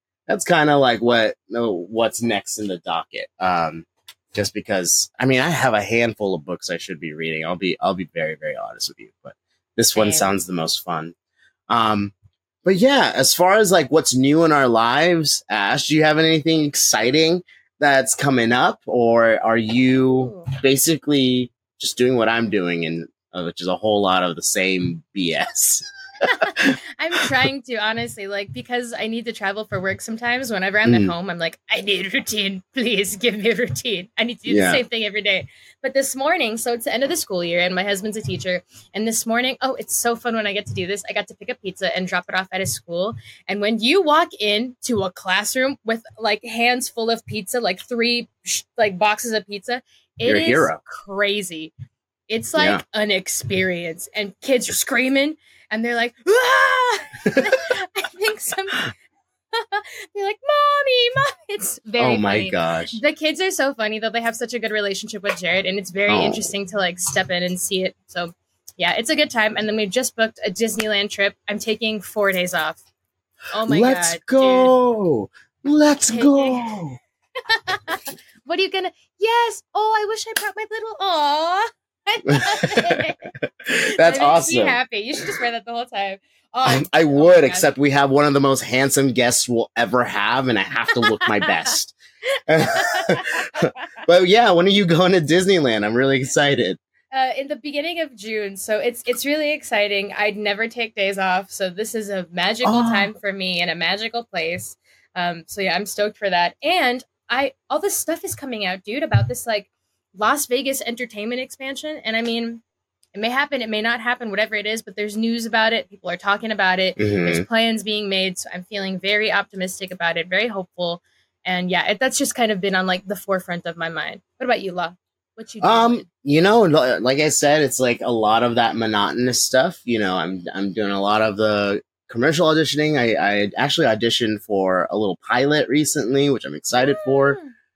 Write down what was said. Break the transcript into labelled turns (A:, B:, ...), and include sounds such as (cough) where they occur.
A: that's kind of like what what's next in the docket. Um, just because I mean I have a handful of books I should be reading. I'll be I'll be very very honest with you, but this one
B: Same.
A: sounds the most fun. Um, but yeah, as far as like what's new in our lives, Ash, do you have anything exciting that's coming up, or are you basically just doing what I'm doing, and uh, which is a whole lot of the same BS? (laughs) (laughs)
B: I'm trying to honestly, like, because I need to travel for work sometimes. Whenever I'm
A: Mm.
B: at home, I'm like, I need routine. Please give me a routine. I need to do
A: Yeah.
B: the same thing every day. But this morning, so it's the end of the school year, and my husband's a teacher. And this morning, oh, it's so fun when I get to do this. I got to pick up pizza and drop it off at his school. And when you walk in to a classroom with like hands full of pizza, like three like boxes of pizza, it
A: You're
B: is crazy. It's like
A: Yeah.
B: an experience, and kids are screaming, and they're like, "Ah!" (laughs) I think some (laughs) they're like, "Mommy, mom!" It's very
A: oh my
B: funny.
A: gosh!
B: The kids are so funny though. They have such a good relationship with Jared, and it's very
A: Oh.
B: interesting to like step in and see it. So, yeah, it's a good time. And then we just booked a Disneyland trip. I'm taking four days off. Oh my
A: Let's
B: god,
A: go! Let's
B: Hey.
A: go! (laughs)
B: What are you gonna? Yes. Oh, I wish I brought my little. Aw. I love it.
A: That's
B: That makes me
A: awesome.
B: happy. You should just wear that the whole time. Oh,
A: I, I
B: oh
A: would,
B: God.
A: except we have one of the most handsome guests we'll ever have, and I have to look my best. (laughs) (laughs) but yeah, when are you going to Disneyland? I'm really excited.
B: uh, in the beginning of June, so it's it's really exciting. I'd never take days off, so this is a magical
A: Oh.
B: time for me and a magical place. Um, so yeah, I'm stoked for that. And I all this stuff is coming out, dude, about this like Las Vegas entertainment expansion. And I mean, it may happen, it may not happen, whatever it is. But there's news about it. People are talking about it.
A: Mhm.
B: There's plans being made, so I'm feeling very optimistic about it, very hopeful. And yeah, it, that's just kind of been on like the forefront of my mind. What about you, Law? What you doing?
A: Um, you know, like I said, it's like a lot of that monotonous stuff. You know, I'm I'm doing a lot of the commercial auditioning. I, I actually auditioned for a little pilot recently, which I'm excited for.
B: Mm.